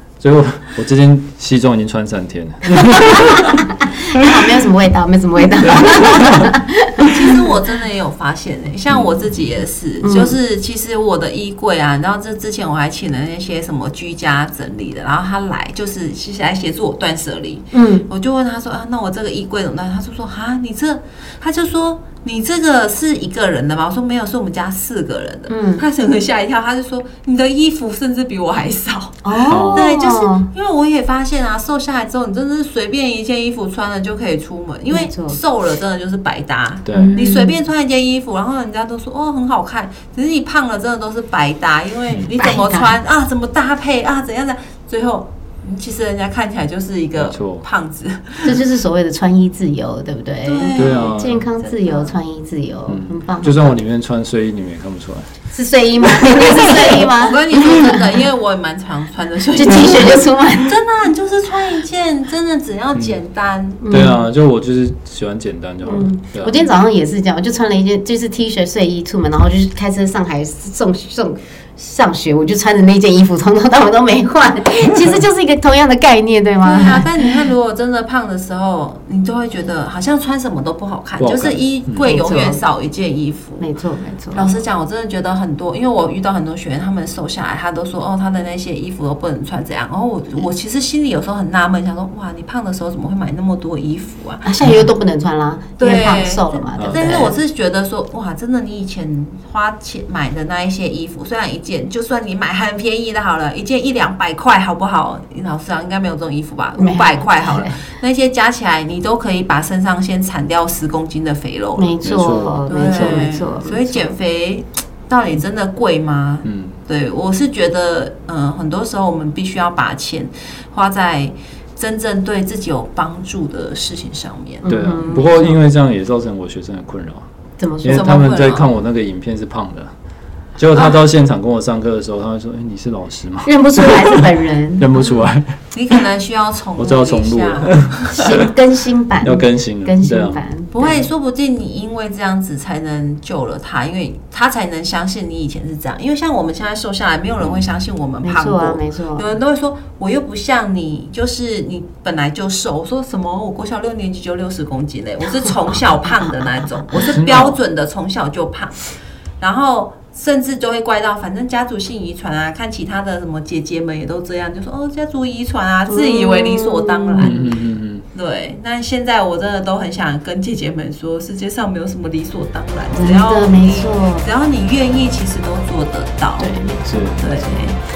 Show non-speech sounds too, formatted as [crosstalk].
所以我我这件西装已经穿三 [laughs] 天了。还好没有什么味道，没什么味道，其实我真的也有发现诶、像我自己也是，就是其实我的衣柜啊，然后这之前我还请了那些什么居家整理的，然后他来就是其实来协助我断舍离，嗯，我就问他说啊，那我这个衣柜怎么办？他就说啊，你这，他就说你这个是一个人的吗？我说没有，是我们家四个人的，嗯他整个吓一跳，他就说你的衣服甚至比我还少，哦，对，就是因为我也发现啊，瘦下来之后，你真的是随便一件衣服穿了就可以出门，因为没错瘦了真的就是百搭。对，嗯你随便穿一件衣服，然后人家都说哦很好看，只是你嗯胖了真的都是白搭，因为你怎么穿啊，怎么搭配啊，怎样的，最后其实人家看起来就是一没个错胖子，这就是所谓的穿衣自由，对不对？对啊嗯健康自由，真的穿衣自由，很棒。嗯就算我里面穿睡衣，你们也看不出来。是睡衣吗？ [laughs] 你是睡衣我吗？跟你说真的，因为我也蛮常穿着睡啊就衣， T 恤就出嗯门。 [laughs] 真的啊、你就是穿一件，真的只要简单，对啊，就我就是喜欢简单就好了。对啊嗯我今天早上也是这样，我就穿了一件就是 T 恤睡衣出门，然后就是开车上台送送上学，我就穿着那件衣服，从头到尾都没换，其实就是一个同样的概念，对对吗？啊，但你看，如果真的胖的时候，你就会觉得好像穿什么都不好看，不好看就是衣柜嗯永远少一件衣服。没错，没错。老实讲，我真的觉得很多，因为我遇到很多学员，他们瘦下来，他都说哦，他的那些衣服都不能穿怎样。然后我我其实心里有时候很纳闷，想说哇，你胖的时候怎么会买那么多衣服啊？啊，下雨又都不能穿啦，因为对，胖瘦了嘛，对不对？但是我是觉得说，哇，真的，你以前花钱买的那一些衣服，虽然一件，就算你买很便宜的好了，一件一两百块，好不好？老师啊，应该没有这种衣服吧？没五有百块好了对，那些加起来，你都可以把身上先铲掉十公斤的肥嗯肉了。没错，对没错，没错。所以减肥到底真的贵吗？嗯，对，我是觉得，嗯、很多时候我们必须要把钱花在真正对自己有帮助的事情上面。对啊嗯。不过因为这样也造成我学生的困扰，怎么因说为？怎么他们在困扰看我那个影片是胖的，结果他到现场跟我上课的时候，他会说：“哎，你是老师吗认不出来是本？”人，认不出来，你可能需要重我知道录一重录下了新更新版，要更新了，更新对啊版， [laughs] 不会，说不定你因为这样子才能救了他，因为他才能相信你以前是这样。因为像我们现在瘦下来，没有人会相信我们没胖错过。啊，没错有。人都会说，我又不像你，就是你本来就瘦。我说什么？哦我国小六年级就六十公斤 [laughs] 嘞，我是从小胖的那种，我是标准的从小就胖。然后甚至就会怪到，反正家族性遗传啊，看其他的什么姐姐们也都这样，就说哦家族遗传啊，自以为理所当然。嗯嗯嗯嗯，对，那现在我真的都很想跟姐姐们说，世界上没有什么理所当然，真的只要嗯没你错只要你愿意，其实都做得到。对是。对，